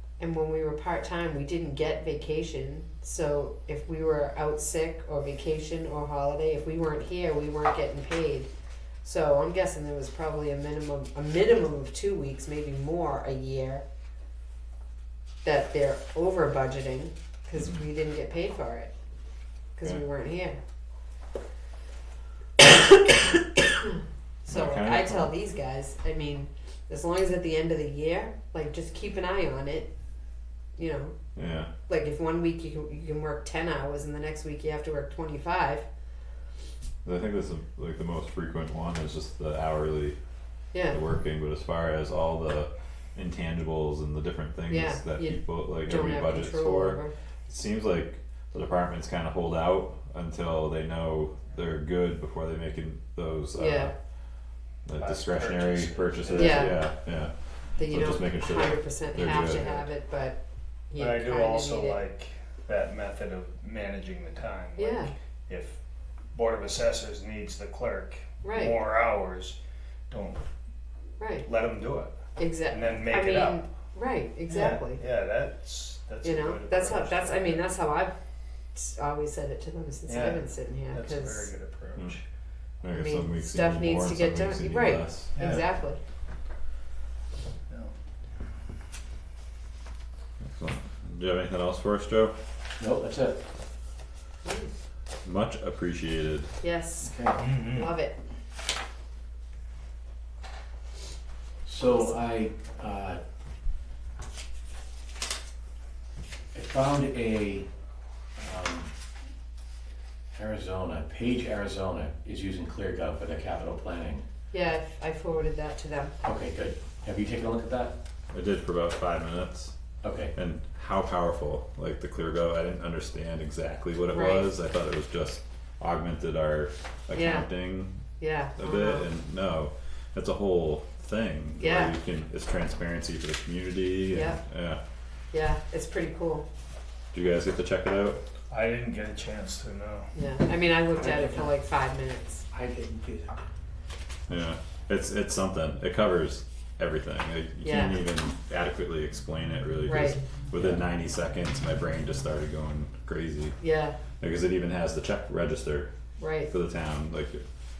And when we were part-time, we didn't get vacation, so if we were out sick or vacation or holiday, if we weren't here, we weren't getting paid. So I'm guessing there was probably a minimum, a minimum of two weeks, maybe more a year. That they're over budgeting, cause Mm-hmm. we didn't get paid for it, cause we Right. weren't here. So That kind I of- tell these guys, I mean, as long as at the end of the year, like just keep an eye on it, you know, Yeah, like if one week you can, you can work 10 hours and the next week you have to work I 25 think this is like the most frequent one is just the hourly yeah the working, but as far as all the intangibles and the different things Yeah, that you people like don't every have budgets control for, over it seems like the departments kind of hold out until they know they're good before they make in- those uh, Yeah. the Last discretionary purchase. purchases. Yeah. yeah, yeah. that you so just don't making sure 100% they're have good, to yeah. have it but you But I do kinda also need it. like that method of managing the time. like, Yeah. If Board of Assessors needs the clerk right more hours, don't right let them do it and exactly then make I it mean up. right exactly Yeah, yeah, that's that's you a know good that's how approach. that's I mean that's how I've s- always said it to them since Yeah. I've been sitting here that's a very because good approach. I guess mean, some weeks you stuff need needs more to and get some weeks done, you need right. less. Yeah. exactly Hmm. Yeah. Excellent. Do you have anything else for us, Joe? Nope, that's it. Much appreciated. yes Okay. Mhm. love it So I, uh, I found a, um, Arizona, Page Arizona is using ClearGov for their capital planning. yeah I forwarded that to them Okay, good. Have you taken a look at that? I did for about five minutes. Okay, and how powerful like the clear go i didn't understand exactly what it Right. was i thought it was just augmented our Yeah. accounting yeah a Uh-huh. bit and no it's a whole thing where Yeah. you can it's transparency for the community and, Yeah. yeah yeah it's pretty cool do you guys get to check it out I didn't get a chance to know. Yeah, I mean, I looked at it for like five minutes. I didn't do that. yeah it's it's something it covers everything like, you can't even adequately explain it really 'cause Right. within 90 seconds my brain just started going crazy Yeah, because it even has the check register right. for the town, like,